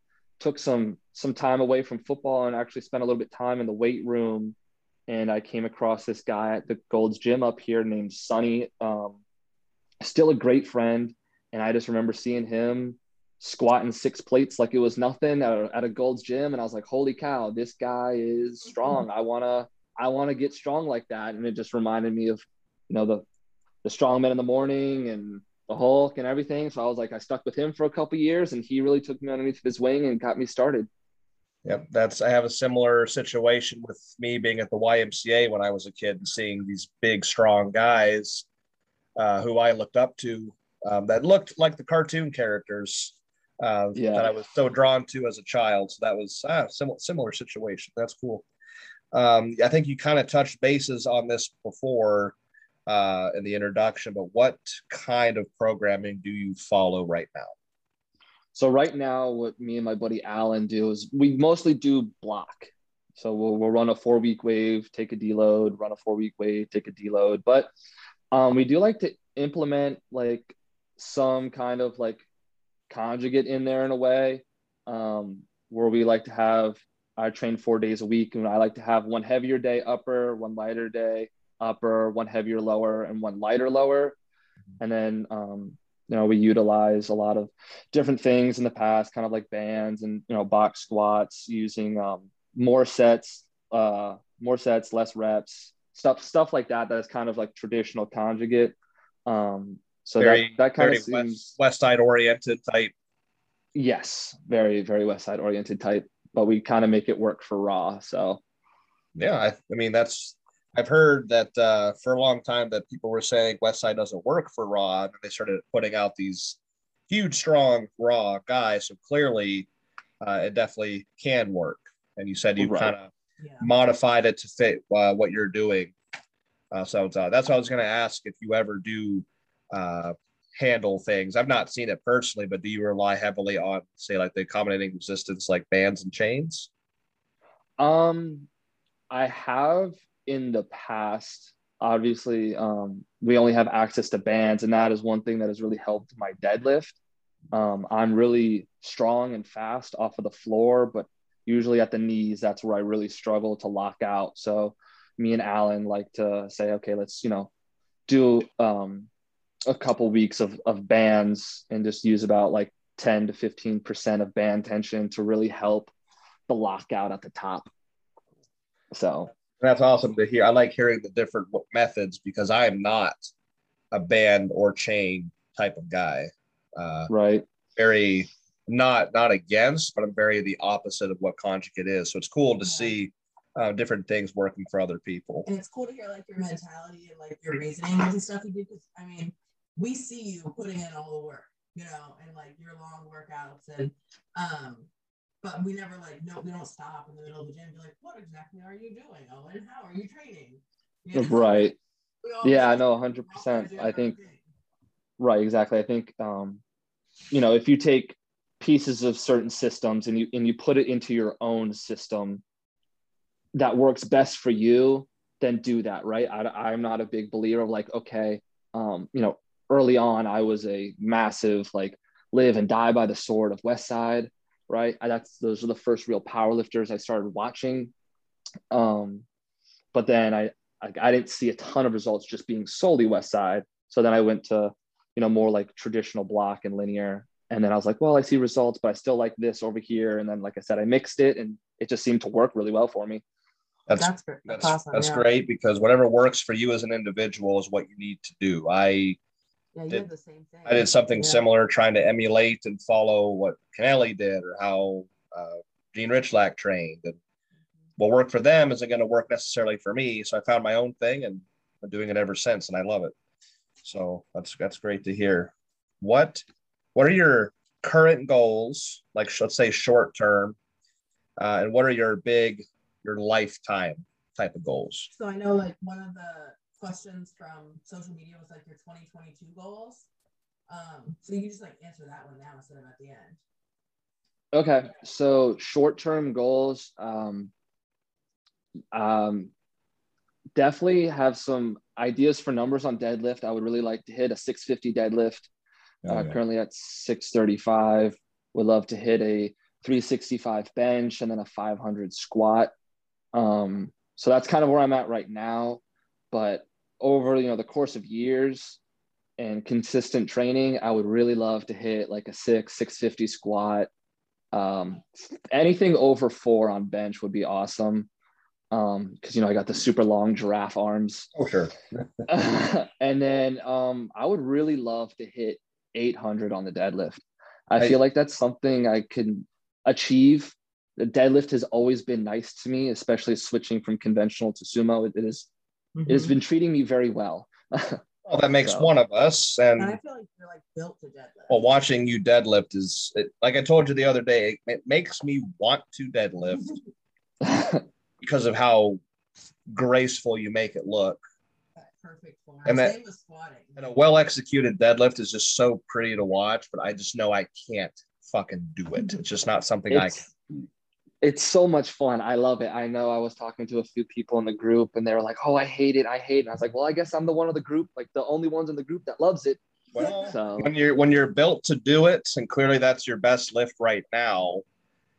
took some some time away from football and actually spent a little bit time in the weight room and I came across this guy at the Gold's Gym up here named Sonny. Um, still a great friend, and I just remember seeing him squatting six plates like it was nothing at a, at a Gold's Gym, and I was like, "Holy cow, this guy is strong! I wanna, I wanna get strong like that." And it just reminded me of, you know, the the strong men in the morning and the Hulk and everything. So I was like, I stuck with him for a couple years, and he really took me underneath his wing and got me started. Yep, that's I have a similar situation with me being at the YMCA when I was a kid and seeing these big, strong guys uh, who I looked up to um, that looked like the cartoon characters uh, yeah. that I was so drawn to as a child. So that was ah, similar similar situation. That's cool. Um, I think you kind of touched bases on this before uh, in the introduction, but what kind of programming do you follow right now? So right now, what me and my buddy Alan do is we mostly do block. So we'll, we'll run a four week wave, take a deload, run a four week wave, take a deload. But um, we do like to implement like some kind of like conjugate in there in a way. um, where we like to have I train four days a week, and I like to have one heavier day upper, one lighter day upper, one heavier lower, and one lighter lower. And then um, you know we utilize a lot of different things in the past, kind of like bands and you know box squats, using um, more sets, uh, more sets, less reps, stuff stuff like that. That is kind of like traditional conjugate. Um, so very, that, that kind of seems west, west side oriented type. Yes, very very west side oriented type, but we kind of make it work for raw. So yeah, I, I mean that's I've heard that uh, for a long time that people were saying West Side doesn't work for Raw, and they started putting out these huge, strong Raw guys. So clearly, uh, it definitely can work. And you said you right. kind of yeah. modified it to fit uh, what you're doing. Uh, so uh, that's what I was going to ask if you ever do uh, handle things. I've not seen it personally, but do you rely heavily on, say, like the accommodating resistance, like bands and chains? Um, I have in the past obviously um, we only have access to bands and that is one thing that has really helped my deadlift. Um, i'm really strong and fast off of the floor but usually at the knees that's where i really struggle to lock out. So me and alan like to say okay let's you know do um, a couple weeks of, of bands and just use about like 10 to 15 percent of band tension to really help the lockout at the top. So that's awesome to hear. I like hearing the different methods because I am not a band or chain type of guy. Uh, right. Very not not against, but I'm very the opposite of what conjugate is. So it's cool to yeah. see uh, different things working for other people. And it's cool to hear like your mentality and like your reasoning and stuff you do. Because I mean, we see you putting in all the work, you know, and like your long workouts and um but we never like no we don't stop in the middle of the gym and be like what exactly are you doing owen? How are you training? You know? right. Yeah i know 100% i think right exactly. I think um you know if you take pieces of certain systems and you and you put it into your own system that works best for you then do that right? I, i'm not a big believer of like okay um you know early on i was a massive like live and die by the sword of west side right? I, that's those are the first real power lifters I started watching. Um, but then I, I, I didn't see a ton of results just being solely West Side. So then I went to you know more like traditional block and linear, and then I was like, well, I see results, but I still like this over here. And then like I said, I mixed it, and it just seemed to work really well for me. That's that's that's, that's, awesome, that's yeah. great because whatever works for you as an individual is what you need to do. I yeah, you did, the same thing. I did something yeah. similar, trying to emulate and follow what Kennelly did or how uh, Gene Rychlak trained. And what worked for them isn't going to work necessarily for me. So I found my own thing and I'm doing it ever since, and I love it. So that's that's great to hear. What what are your current goals? Like let's say short term, uh, and what are your big your lifetime type of goals? So I know like one of the questions from social media was like your 2022 goals. Um, so you can just like answer that one now instead of at the end. Okay, so short-term goals. Um, um, definitely have some ideas for numbers on deadlift. I would really like to hit a 650 deadlift. Oh, uh, yeah. Currently at 635. Would love to hit a 365 bench and then a 500 squat. Um, so that's kind of where I'm at right now. But over you know the course of years and consistent training, I would really love to hit like a six, 650 squat. Um, anything over four on bench would be awesome. Um, cause you know, I got the super long giraffe arms. Oh, sure. and then um, I would really love to hit 800 on the deadlift. I, I feel like that's something I can achieve. The deadlift has always been nice to me, especially switching from conventional to sumo. it, it is Mm-hmm. It has been treating me very well. well, that makes so. one of us. And, and, I feel like you're like built to deadlift. Well, watching you deadlift is it, like I told you the other day, it makes me want to deadlift because of how graceful you make it look. perfect form. And that, and a well executed deadlift is just so pretty to watch, but I just know I can't fucking do it. It's just not something it's, I can it's so much fun. I love it. I know I was talking to a few people in the group and they were like, "Oh, I hate it. I hate it." And I was like, "Well, I guess I'm the one of the group, like the only ones in the group that loves it." Well, so. when you're when you're built to do it, and clearly that's your best lift right now,